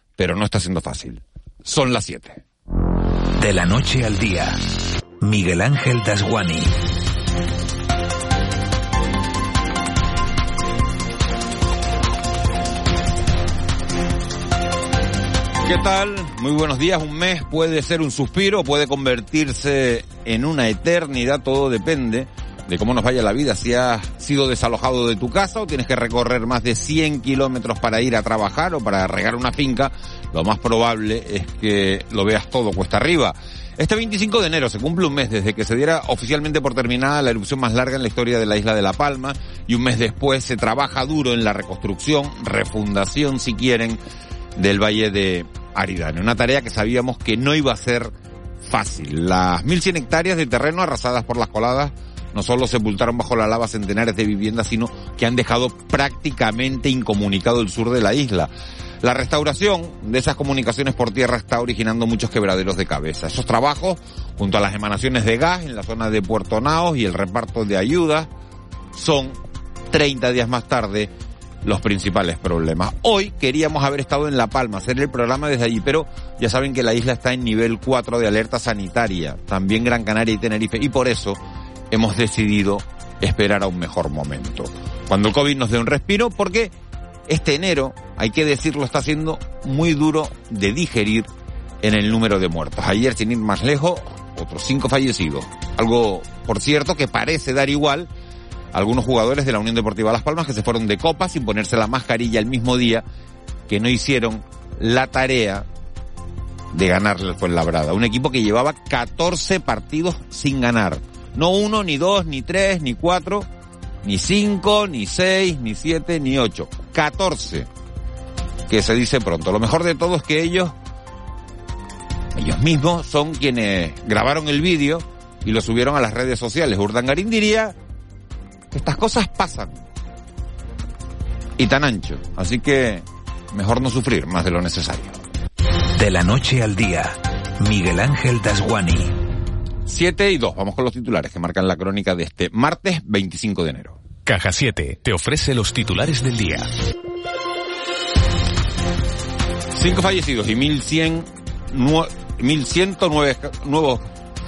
pero no está siendo fácil. Son las 7. De la noche al día, Miguel Ángel Dasguani. ¿Qué tal? Muy buenos días. Un mes puede ser un suspiro, puede convertirse en una eternidad, todo depende de cómo nos vaya la vida. Si has sido desalojado de tu casa o tienes que recorrer más de 100 kilómetros para ir a trabajar o para regar una finca, lo más probable es que lo veas todo cuesta arriba. Este 25 de enero se cumple un mes desde que se diera oficialmente por terminada la erupción más larga en la historia de la isla de La Palma y un mes después se trabaja duro en la reconstrucción, refundación si quieren, del Valle de Aridane. Una tarea que sabíamos que no iba a ser fácil. Las 1.100 hectáreas de terreno arrasadas por las coladas no solo sepultaron bajo la lava centenares de viviendas, sino que han dejado prácticamente incomunicado el sur de la isla. La restauración de esas comunicaciones por tierra está originando muchos quebraderos de cabeza. Esos trabajos, junto a las emanaciones de gas en la zona de Puerto Naos y el reparto de ayuda, son 30 días más tarde los principales problemas. Hoy queríamos haber estado en La Palma, hacer el programa desde allí, pero ya saben que la isla está en nivel 4 de alerta sanitaria, también Gran Canaria y Tenerife, y por eso hemos decidido esperar a un mejor momento. Cuando el COVID nos dé un respiro, porque este enero, hay que decirlo, está siendo muy duro de digerir en el número de muertos. Ayer, sin ir más lejos, otros cinco fallecidos. Algo, por cierto, que parece dar igual algunos jugadores de la Unión Deportiva Las Palmas que se fueron de copa sin ponerse la mascarilla el mismo día que no hicieron la tarea de ganarle al Fuenlabrada. Un equipo que llevaba 14 partidos sin ganar. No uno, ni dos, ni tres, ni cuatro, ni cinco, ni seis, ni siete, ni ocho. 14. Que se dice pronto. Lo mejor de todo es que ellos, ellos mismos son quienes grabaron el vídeo y lo subieron a las redes sociales. Urdangarín diría estas cosas pasan. Y tan ancho. Así que mejor no sufrir más de lo necesario. De la noche al día, Miguel Ángel Dasguani. 7 y 2. Vamos con los titulares que marcan la crónica de este martes 25 de enero. Caja 7 te ofrece los titulares del día. Cinco fallecidos y 1.100 1.109 nuevos